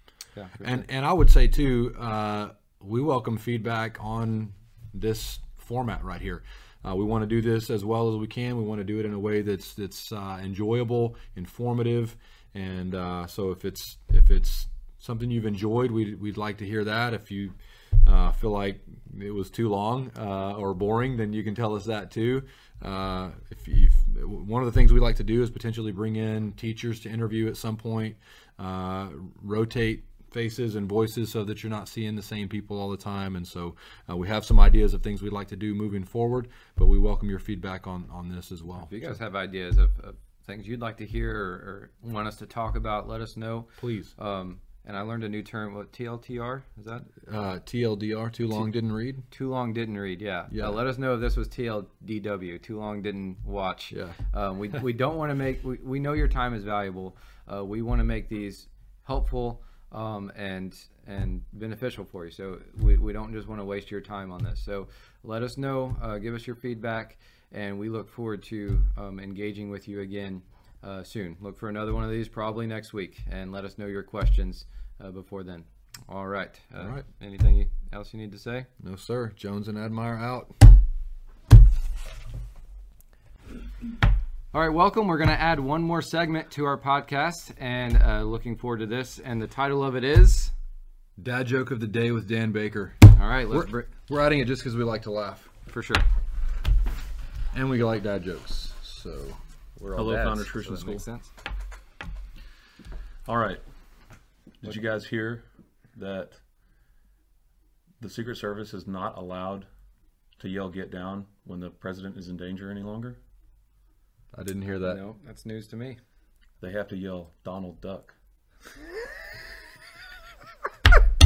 Yeah, for And and I would say too, uh, we welcome feedback on this format right here. Uh, we want to do this as well as we can. We want to do it in a way that's that's uh, enjoyable, informative, and uh, so if it's if it's something you've enjoyed, we'd, we'd like to hear that. If you uh, feel like it was too long uh, or boring, then you can tell us that too. Uh, if you one of the things we like to do is potentially bring in teachers to interview at some point, uh, rotate faces and voices so that you're not seeing the same people all the time. And so uh, we have some ideas of things we'd like to do moving forward, but we welcome your feedback on, on this as well. If you guys have ideas of, of things you'd like to hear or, or want us to talk about, let us know. Please. Um, and I learned a new term. What TLTR is that? Uh, TLDR, too long didn't read. Too long didn't read. Yeah. Yeah. Uh, let us know if this was TLDW. Too long didn't watch. Yeah. Um, we we don't want to make. We, we know your time is valuable. Uh, we want to make these helpful um, and and beneficial for you. So we, we don't just want to waste your time on this. So let us know. Uh, give us your feedback, and we look forward to um, engaging with you again uh, soon. Look for another one of these probably next week, and let us know your questions uh, before then. All right. Uh, All right. Anything else you need to say? No, sir. Jones and Admire out. All right, welcome. We're going to add one more segment to our podcast, and uh, looking forward to this. And the title of it is. Dad joke of the day with Dan Baker. All right, let's We're, br- we're adding it just because we like to laugh for sure. and we like dad jokes. So We're all Hello, dads, Founders so Christian that School. makes sense. All right. Did you guys hear that the Secret Service is not allowed to yell "Get down" when the president is in danger any longer? I didn't hear that. No, that's news to me. They have to yell "Donald Duck."